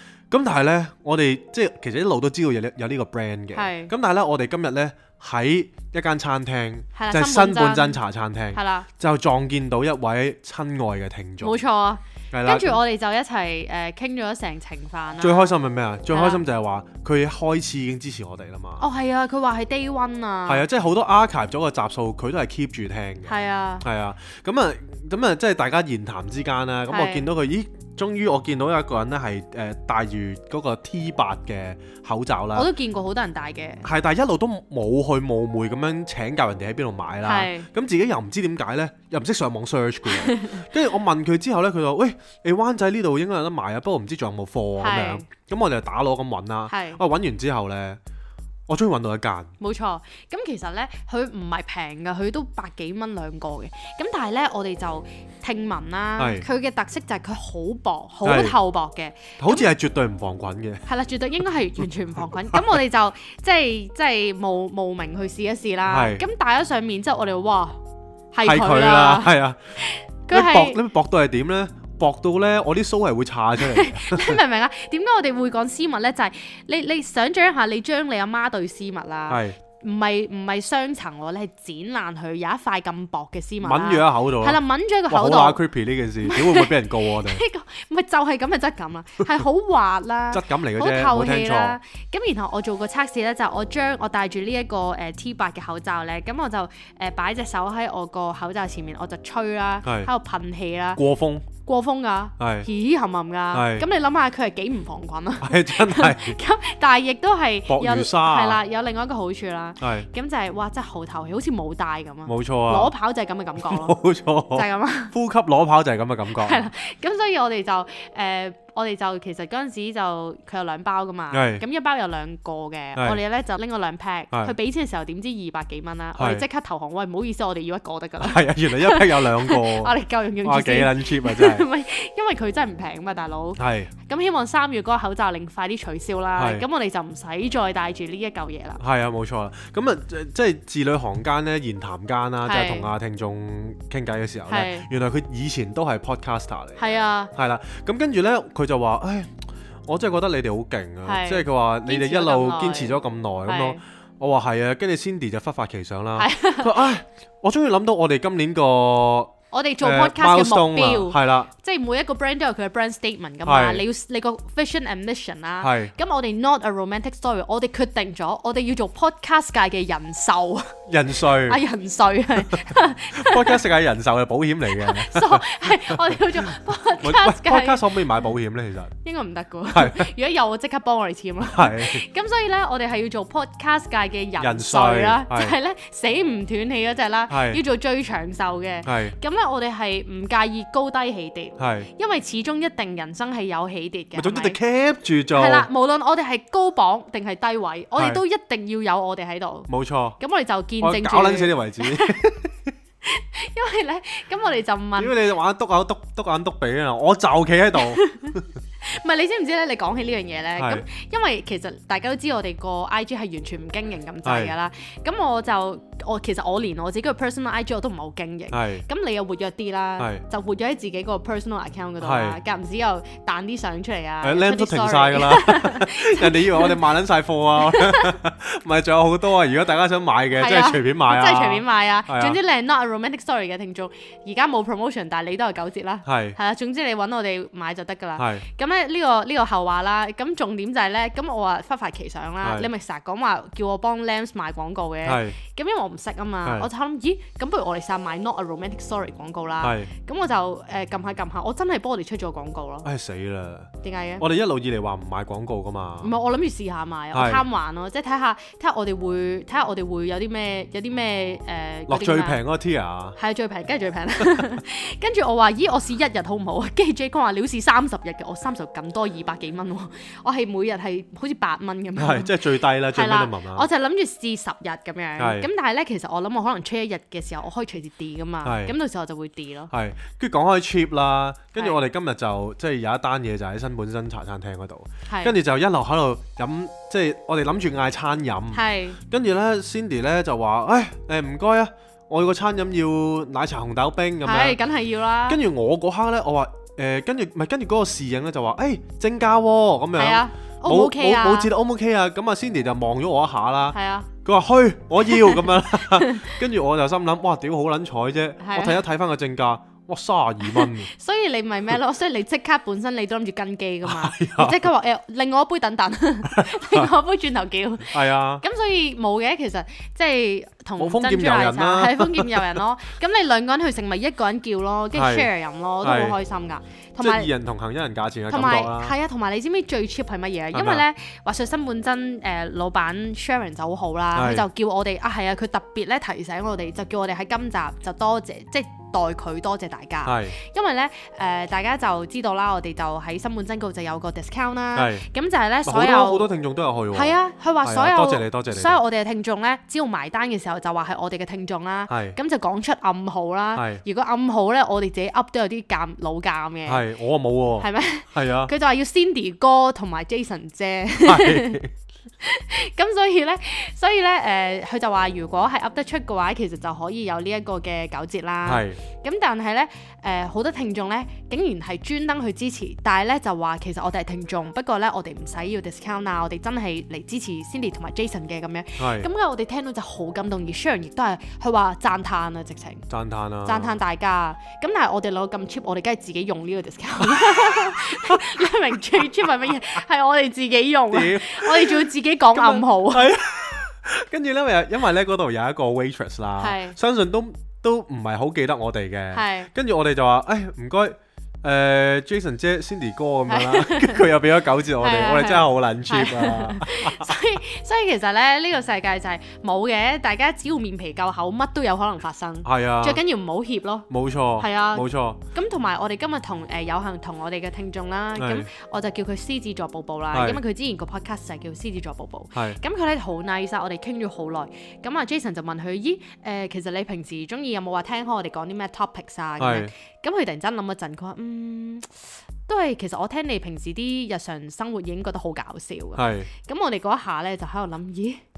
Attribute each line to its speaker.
Speaker 1: 咁但係咧，我哋即係其實一路都知道有呢有呢個 brand 嘅。咁
Speaker 2: 係
Speaker 1: 但係咧，我哋今日咧喺一間餐廳，
Speaker 2: 係啦
Speaker 1: 即係
Speaker 2: 新
Speaker 1: 新
Speaker 2: 半
Speaker 1: 半
Speaker 2: 真
Speaker 1: 真茶餐廳，
Speaker 2: 係啦，
Speaker 1: 就撞見到一位親愛嘅聽眾
Speaker 2: 冇。錯啊。
Speaker 1: 係啦
Speaker 2: 跟住我哋就一齊誒傾咗成程飯啦。
Speaker 1: 最開心係咩啊？最開心就係話佢開始已經支持我哋啦嘛。
Speaker 2: 哦係啊，佢話係 day one 啊。
Speaker 1: 係啊，即係好多 archive 咗個集數，佢都係 keep 住聽嘅。
Speaker 2: 係啊，
Speaker 1: 係啊，咁啊，咁啊，即係大家言談之間啦。咁我
Speaker 2: 係
Speaker 1: 見到佢，咦，終於我見到有一個人咧係誒戴住嗰個 T 八嘅口罩
Speaker 2: 我
Speaker 1: 啦，
Speaker 2: 都見過好多人戴嘅。
Speaker 1: 係，但係一路都冇去冒昧咁樣請教人哋喺邊度買啦。
Speaker 2: 係
Speaker 1: 咁自己又唔知點解咧，又唔識上網 search 嘅 喎。跟住我問佢之後咧，佢就話：喂，你灣仔呢度應該有得賣啊，不過唔知仲有冇貨啊咁樣
Speaker 2: 係。
Speaker 1: 咁我哋就打攞咁揾啦。
Speaker 2: 係
Speaker 1: 我揾完之後咧，我終於揾到一間。
Speaker 2: 冇錯，咁其實呢，佢唔係平㗎，佢都百幾蚊兩個嘅。咁但係呢，我哋就聽聞啦，
Speaker 1: 係
Speaker 2: 佢嘅特色就係佢好薄、好
Speaker 1: 係
Speaker 2: 透薄嘅，
Speaker 1: 好似係絕對唔防菌嘅，
Speaker 2: 係啦，絕對應該係完全 唔防菌。咁我哋就即係即係慕慕名去試一試啦。
Speaker 1: 係
Speaker 2: 咁戴咗上面之後，我哋哇係
Speaker 1: 係
Speaker 2: 佢
Speaker 1: 佢啦，
Speaker 2: 啦，
Speaker 1: 係啊，你
Speaker 2: 佢係
Speaker 1: 薄你薄到係點咧？薄到咧，我啲鬚係會岔出嚟 嘅，
Speaker 2: 你 明唔明啊？點解我哋會講絲襪呢？就係、你你想象一下，你將你阿媽對絲襪啦，
Speaker 1: 係
Speaker 2: 唔係唔係雙層喎，你係剪爛佢有一塊咁薄嘅絲襪
Speaker 1: 抿住
Speaker 2: 啦，
Speaker 1: 喺口度
Speaker 2: 係啦，
Speaker 1: 啦，
Speaker 2: 抿咗喺個
Speaker 1: 啊哇，好
Speaker 2: 口度。
Speaker 1: 乸 creepy 呢件事，點會唔會俾人告我 哋？
Speaker 2: 呢個咪就係咁嘅質感啦，係好滑 啦，
Speaker 1: 質感嚟嘅
Speaker 2: 好
Speaker 1: 啫，
Speaker 2: 透
Speaker 1: 冇
Speaker 2: 氣
Speaker 1: 聽錯
Speaker 2: 啦，。咁然後我做個測試咧，就係我將我戴住呢一個誒 T 八嘅口罩咧，咁我就誒擺隻手喺我個口罩前面，我就吹啦，
Speaker 1: 係
Speaker 2: 喺度噴氣啦，
Speaker 1: 過風
Speaker 2: 過風㗎，
Speaker 1: 係
Speaker 2: 咦冚冚㗎。
Speaker 1: 係
Speaker 2: 咁你諗下佢係幾唔防菌啊？
Speaker 1: 係真係
Speaker 2: 咁但係亦都係
Speaker 1: 薄
Speaker 2: 有
Speaker 1: 如沙啊
Speaker 2: 係啦，有另外一個好處啦。
Speaker 1: 係
Speaker 2: 咁就係哇，真係好透氣，好似冇戴咁啊！
Speaker 1: 冇錯
Speaker 2: 裸
Speaker 1: 啊，
Speaker 2: 跑就係咁嘅感覺 咯，
Speaker 1: 冇
Speaker 2: 就
Speaker 1: 錯，
Speaker 2: 係咁啊。
Speaker 1: 呼吸裸跑就係咁嘅感
Speaker 2: 係
Speaker 1: 覺
Speaker 2: 啦，咁所以我哋就誒、呃我哋就其實嗰陣時就佢有兩包噶嘛，
Speaker 1: 係
Speaker 2: 咁一包有兩個嘅，
Speaker 1: 係
Speaker 2: 我哋咧就拎咗兩 pack，
Speaker 1: 係
Speaker 2: 佢俾錢嘅時候點知二百幾蚊啦，
Speaker 1: 係
Speaker 2: 我哋即刻投降，喂唔好意思，我哋要一個 得㗎啦，
Speaker 1: 係啊，原來一 pack 有兩
Speaker 2: 我
Speaker 1: 個，
Speaker 2: 哋啊夠用用
Speaker 1: 哇
Speaker 2: 住
Speaker 1: 幾
Speaker 2: 先。
Speaker 1: 撚 cheap 啊 真係，
Speaker 2: 唔係因為佢真係唔平啊嘛，大佬。
Speaker 1: 係
Speaker 2: 咁希望三月嗰個口罩令快啲取消啦。
Speaker 1: 係
Speaker 2: 咁我哋就唔使再戴住呢一嚿嘢啦。
Speaker 1: 係啊，冇錯啦。咁啊，即即係字裏行間咧，言談間啦，
Speaker 2: 係
Speaker 1: 即係同阿聽眾傾偈嘅時候咧
Speaker 2: 係，
Speaker 1: 原來佢以前都係 podcaster 嚟嘅。
Speaker 2: 係啊，
Speaker 1: 係啦，咁跟住呢，佢就話：，唉，我真係覺得你哋好勁啊！
Speaker 2: 係
Speaker 1: 即係佢話你哋一路堅持咗咁耐，咁
Speaker 2: 係
Speaker 1: 我我話係啊，跟住 Cindy 就忽發奇想啦。佢話：，唉，我終於諗到我哋今年個
Speaker 2: 我哋做
Speaker 1: 呃
Speaker 2: podcast 嘅
Speaker 1: milestone
Speaker 2: 目
Speaker 1: 啦
Speaker 2: 標，
Speaker 1: 係啦，
Speaker 2: 即係每一個 brand 都有佢嘅 brand statement 㗎嘛。
Speaker 1: 係
Speaker 2: 你要你個啊 vision and mission 啦。
Speaker 1: 係
Speaker 2: 咁我哋 not a romantic story，我哋決定咗，我哋要做 podcast 界嘅人壽啊
Speaker 1: 人 瑞
Speaker 2: 人瑞係
Speaker 1: podcast 界人壽係保險嚟嘅。
Speaker 2: ，so 係我哋要做
Speaker 1: 喂
Speaker 2: podcast 界
Speaker 1: podcast 可唔可以買保險呢？
Speaker 2: 應該唔得噶，
Speaker 1: 係
Speaker 2: 如果有我即刻幫我哋簽啦。
Speaker 1: 其實係
Speaker 2: 咁所以咧，我哋係要做 podcast 界嘅人
Speaker 1: 人壽
Speaker 2: 瑞啦，就
Speaker 1: 係
Speaker 2: 係咧死唔斷氣嗰只啦，
Speaker 1: 係
Speaker 2: 要做最長壽嘅。
Speaker 1: 係
Speaker 2: 咁咧，我哋係唔介意高低起跌，
Speaker 1: 係，
Speaker 2: 因為始終一定人生係有起跌嘅。
Speaker 1: 咪總之
Speaker 2: 係
Speaker 1: 你
Speaker 2: 咪
Speaker 1: keep 住做
Speaker 2: 係，啦，無論我哋係高榜定係低位，我哋
Speaker 1: 係
Speaker 2: 都一定要有我哋喺度。
Speaker 1: 冇錯，
Speaker 2: 咁我哋就見
Speaker 1: 我
Speaker 2: 證
Speaker 1: 搞撚死
Speaker 2: 住，
Speaker 1: 你為 止。
Speaker 2: 因為咧，咁我哋就問，
Speaker 1: 因
Speaker 2: 唔
Speaker 1: 為你玩篤眼篤篤眼篤鼻啊！我就企喺 度，
Speaker 2: 係你知唔知咧？你講起呢樣嘢咧，
Speaker 1: 係
Speaker 2: 咁因為其實大家都知我哋個 I G 係完全唔經營咁滯㗎啦。咁我就我其實我連我自己個 personal I G 我都唔係好經營。
Speaker 1: 係
Speaker 2: 咁你又活躍啲啦，
Speaker 1: 係
Speaker 2: 就活躍喺自己個 personal account 嗰度啦，間唔時又彈啲相出嚟啊，
Speaker 1: 係 lamp
Speaker 2: 出
Speaker 1: 都
Speaker 2: 啲
Speaker 1: 停晒㗎
Speaker 2: story
Speaker 1: 啦，人哋以為我哋賣撚晒貨 啊！唔係，仲有好多啊！如果大家想買嘅，
Speaker 2: 係
Speaker 1: 真
Speaker 2: 啊
Speaker 1: 係隨便買啊！
Speaker 2: 真係隨便買啊
Speaker 1: 係啊！
Speaker 2: 總之你係 not a romantic story 嘅聽眾，而家冇 promotion，但係你都有九折啦。
Speaker 1: 係
Speaker 2: 係啊，總之你揾我哋買就得㗎啦。
Speaker 1: 係
Speaker 2: 咁咧呢個呢個後話啦，咁重點就係咧，咁我話忽發奇想啦，
Speaker 1: 係
Speaker 2: 你咪成日講話叫我幫 Lams 賣廣告嘅，
Speaker 1: 係
Speaker 2: 咁因為我唔識啊嘛
Speaker 1: 係，
Speaker 2: 我就諗，咦，咁不如我哋試下買 Not a Romantic Story 廣告啦，
Speaker 1: 係，
Speaker 2: 咁我就誒撳下撳下，我真係幫我哋出咗個廣告咯，
Speaker 1: 唉死啦！
Speaker 2: 點解嘅？
Speaker 1: 我哋一路以嚟話唔賣廣告噶嘛
Speaker 2: 唔，係，我諗住試下買，我
Speaker 1: 係
Speaker 2: 貪玩咯，即係睇下睇下我哋會睇下我哋會有啲咩有啲咩誒
Speaker 1: 落
Speaker 2: 嗰啲
Speaker 1: 最
Speaker 2: 咩啊
Speaker 1: 平嗰個 tier，
Speaker 2: 係最平，梗係最平啦。 跟住我話：咦，我試一日好唔好啊？跟住 J 哥話：你好試三十日嘅，我三十咁多二百幾蚊喎。我係每日係好似八蚊咁
Speaker 1: 係
Speaker 2: 樣。
Speaker 1: 即係最低啦，最
Speaker 2: 係啦
Speaker 1: minimum，à.
Speaker 2: 我
Speaker 1: 啦，
Speaker 2: 就諗住試十日咁樣。
Speaker 1: 係
Speaker 2: 咁但係咧，其實我諗我可能吹一日嘅時候，我可以隨時 D 噶嘛。
Speaker 1: 係
Speaker 2: 咁到時候我就會 D 咯。
Speaker 1: 係。跟住講開 cheap 啦，跟住
Speaker 2: 係
Speaker 1: 我哋今日就即係有一單嘢就喺新本身茶餐廳嗰度，跟
Speaker 2: 係
Speaker 1: 住就一路喺度飲，即係我哋諗住嗌餐飲，
Speaker 2: 係
Speaker 1: 跟住咧 Cindy 咧就話：，唉誒唔該啊，我要個餐飲要奶茶紅豆冰咁樣
Speaker 2: 係，。梗係要啦。
Speaker 1: 跟住我嗰刻咧，我話誒，跟住唔係跟住嗰個侍應咧就話，誒、正價喎咁樣，
Speaker 2: 係啊，O 唔
Speaker 1: 冇
Speaker 2: OK 啊？
Speaker 1: 冇冇折 O 唔 OK 啊？咁啊，Cindy 就望咗我一下 啦，
Speaker 2: 係啊，
Speaker 1: 佢話虛，我要咁樣啦。跟住我就心諗，哇，屌好撚彩啫！
Speaker 2: 係啊
Speaker 1: 我睇一睇翻個正價，哇，三十二 蚊喎，
Speaker 2: 所以你咪 咩咯？所以你即刻本身你都諗住跟機噶嘛？你
Speaker 1: 啊
Speaker 2: 即刻話誒，另外一杯等等， 另外一杯轉頭叫。
Speaker 1: 係啊，
Speaker 2: 咁所以冇嘅，其實即係同
Speaker 1: 冇封劍
Speaker 2: 珍珠奶
Speaker 1: 遊人啦
Speaker 2: 茶係封劍遊人咯。 咁你兩個人去食，咪一個人叫咯，跟住
Speaker 1: 係
Speaker 2: share 飲咯，都
Speaker 1: 係
Speaker 2: 好開心噶。同
Speaker 1: 即係
Speaker 2: 埋
Speaker 1: 二人同行一人價錢嘅
Speaker 2: 同
Speaker 1: 感
Speaker 2: 埋
Speaker 1: 覺啦。
Speaker 2: 係啊，同埋你知唔知最 cheap 係乜嘢？
Speaker 1: 咩啊
Speaker 2: 因為咧，話説新本真誒、呃老闆 Sharon 就好好啦，
Speaker 1: 係
Speaker 2: 佢就叫我哋啊，係啊，佢特別咧提醒我哋，就叫我哋喺今集就多謝，即係代佢多謝大家，
Speaker 1: 係
Speaker 2: 因為咧誒、呃大家就知道啦，我哋就喺新本真嗰度就有個 discount 啦，
Speaker 1: 係，
Speaker 2: 咁就係咧
Speaker 1: 好
Speaker 2: 所
Speaker 1: 多
Speaker 2: 有
Speaker 1: 好多聽眾都有去喎。
Speaker 2: 係啊，佢話
Speaker 1: 係啊
Speaker 2: 所有
Speaker 1: 多謝你多謝你
Speaker 2: 所有我哋嘅聽眾咧，只要埋單嘅時候就話係我哋嘅聽眾啦。
Speaker 1: 係
Speaker 2: 咁就講出暗號啦
Speaker 1: 係。
Speaker 2: 如果暗號咧，我哋自己 up 都有啲尷老尷嘅，
Speaker 1: 係，我冇喎，
Speaker 2: 係咩？
Speaker 1: 係啊，
Speaker 2: 佢就話要 Cindy 哥同埋 Jason 姐。 咁所以咧，所以咧，誒、佢就話如果係 up 得出嘅話，其實就可以有呢一個嘅九折啦。
Speaker 1: 係
Speaker 2: 咁但係咧，誒、好多聽眾咧，竟然係專登去支持，但係咧就話其實我哋係聽眾，不過咧我哋唔使要 discount 啊，我哋真係嚟支持 Cindy 同埋 Jason 嘅咁樣。
Speaker 1: 係
Speaker 2: 咁我哋聽到就好感動，而 Sharon 亦都係佢話讚歎啊，直情
Speaker 1: 讚嘆啊，
Speaker 2: 讚歎大家。咁但係我哋攞咁 cheap，我哋梗係自己用呢個 discount。你明最 cheap 係乜嘢？係我哋自己用啊！
Speaker 1: 屌
Speaker 2: 我哋仲要自己講暗號啊！
Speaker 1: 係啊， 跟住咧，因為因為咧嗰度有一個 waitress 啦，
Speaker 2: 係
Speaker 1: 相信都都唔係好記得我哋嘅。
Speaker 2: 係
Speaker 1: 跟住我哋就話，誒唔該，誒 Jason 姐、Cindy 哥咁樣啦，跟住佢又俾咗九折我
Speaker 2: 係
Speaker 1: 哋，
Speaker 2: 啊
Speaker 1: 我哋真係好撚 cheap 啊！
Speaker 2: 所以所以其實咧，呢個世界就係冇嘅，大家只要面皮夠厚，乜都有可能發生。
Speaker 1: 係啊
Speaker 2: 最，緊要唔好怯咯。
Speaker 1: 冇錯，
Speaker 2: 係啊
Speaker 1: 冇錯，
Speaker 2: 咁同埋我哋今日同誒有幸同我哋嘅聽眾啦，
Speaker 1: 係
Speaker 2: 咁我就叫佢獅子座寶寶啦，
Speaker 1: 係
Speaker 2: 因為佢之前個 podcast 就係叫獅子座寶寶。
Speaker 1: 係
Speaker 2: 咁佢咧好 nice 啊！我哋傾咗好耐，咁啊 Jason 就問佢：咦誒、其實你平時中意有冇話聽開我哋講啲咩 topics 啊？咁樣
Speaker 1: 係
Speaker 2: 咁佢突然間諗一陣，佢話：嗯，都係其實我聽你平時啲日常生活已經覺得好搞笑㗎。
Speaker 1: 係，
Speaker 2: 咁我哋嗰一下咧就喺度諗：咦，